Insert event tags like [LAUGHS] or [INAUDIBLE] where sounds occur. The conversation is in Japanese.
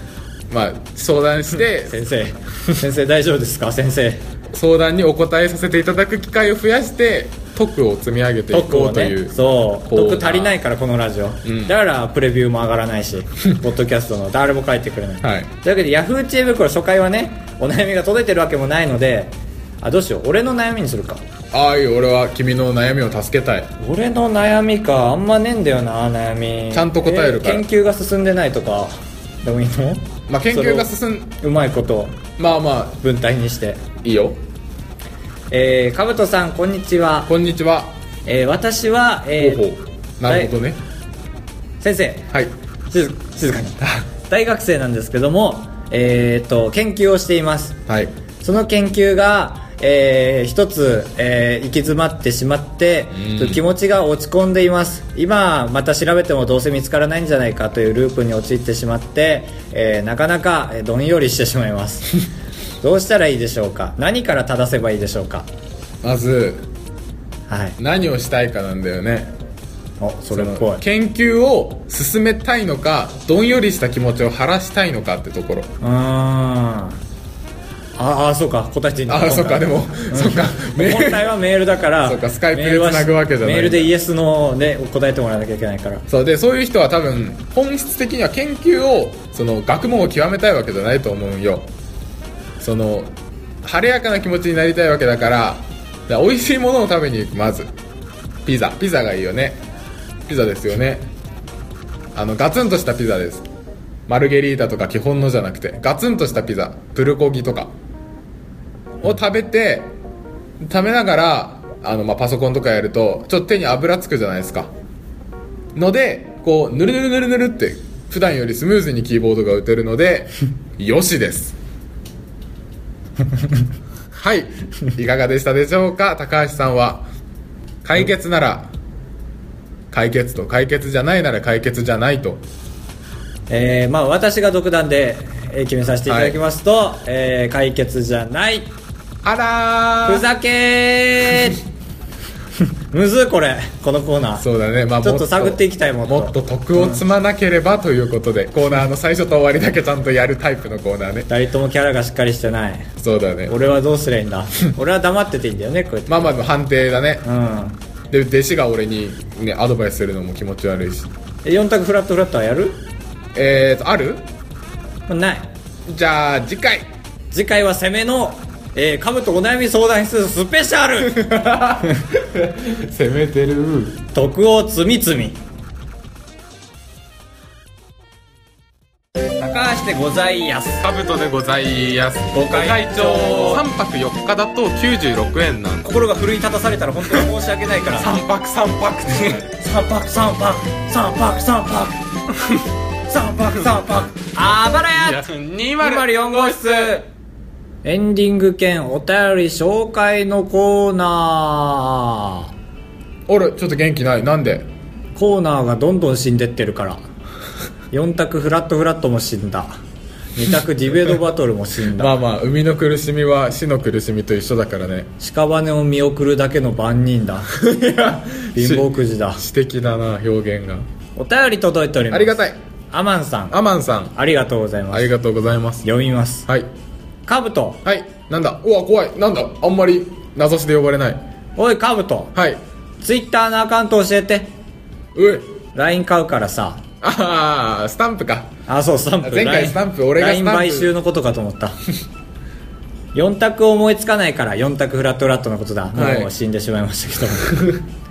まあ相談して先生先生大丈夫ですか先生相談にお答えさせていただく機会を増やして徳を積み上げてい徳こをうとねいうそうコーナー徳足りないからこのラジオ、んだからプレビューも上がらない [LAUGHS] しポッドキャストの誰も書いてくれない、はいというわけで Yahoo 知恵袋初回はねお悩みが届いてるわけもないのであどうしよう俺の悩みにするかああい俺は君の悩みを助けたい俺の悩みかあんまねえんだよな悩みちゃんと答えるから研究が進んでないとかでもいいのまあ研究が進そんれをうまいことまあまあ文体にしていいよえー、かぶとさんこんにちは、こんにちはえー、私は、えほうーほうなるほどね先生はい静静かに大学生なんですけどもえー、と研究をしていますはいその研究が、えー一つ、えー行き詰まってしまってうん気持ちが落ち込んでいます今また調べてもどうせ見つからないんじゃないかというループに陥ってしまって、えーなかなかえーどんよりしてしまいます [LAUGHS] どうしたらいいでしょうか何から正せばいいでしょうかまずはい何をしたいかなんだよねおそれっぽい研究を進めたいのかどんよりした気持ちを晴らしたいのかってところうーんああそうか答えていいんだああそっかでもそっか [LAUGHS] メ本ー体ルはメールだからそうかスカイプでメールは繋ぐわけじゃないんだメールでイエスので答えてもらわなきゃいけないからそうでそういう人は多分本質的には研究をその学問を極めたいわけじゃないと思うんよその晴れやかな気持ちになりたいわけだからだから美味しいものを食べに行くまずピザピザがいいよねピザですよねあのガツンとしたピザですマルゲリータとか基本のじゃなくてガツンとしたピザプルコギとかを食べて食べながらあの、まあ、パソコンとかやるとちょっと手に油つくじゃないですかのでこうぬるぬるぬるぬるって普段よりスムーズにキーボードが打てる [LAUGHS] のでよしですはいいかがでしたでしょうか高橋さんは解決なら解決と解決じゃないなら解決じゃないとえーまあ私が独断でえー決めさせていただきますと、えー解決じゃないあらーふざけー [LAUGHS] むずいこれこのコーナーそうだね、まあ、ちょっもと探っていきたいもっともっと得を積まなければということで、コーナーの最初と終わりだけちゃんとやるタイプのコーナーね二人ともキャラがしっかりしてないそうだね俺はどうすりゃいい [LAUGHS] んだ俺は黙ってていいんだよねこうやってまあまあの判定だねうんで弟子が俺に、ね、アドバイスするのも気持ち悪いしえ4択フラットフラットはやる、えーとあるまあないじゃあ次回次回は攻めのえー、株とお悩み相談室スペシャ [LAUGHS] ル [LAUGHS] 攻めてる徳を積み積み高橋でございやすカブトでございますご会長3泊4日だと96円なんで心が奮い立たされたら本当に申し訳ないから三3泊3泊って泊三泊三泊三 [LAUGHS] 泊三泊三泊あばらや204号室エンディング兼お便り紹介のコーナあれちょっと元気ないなんでーコーナーがどんどん死んでってるから4択フラットフラットも死んだ2択ディベートバトルも死んだまあまあ海の苦しみは死の苦しみと一緒だからね屍を見送るだけの番人 [LAUGHS] だ貧乏くじだ詩的だな表現がお便り届いておりますありがたいアマンさんアマンさんありがとうございまありすがとうございます読みますはいカブトはいなんだうわ怖いなんだあんまり名指しで呼ばれないおいカブトはいツイッターのアカウント教えてうい LINE 買うからさああスタンプかあそうスタンプ前回スタンプ俺がスタンプ LINE 買収のことかと思った [LAUGHS] 4択思いつかないから4択フラットフラットのことだ、はいもう死んでしまいましたけど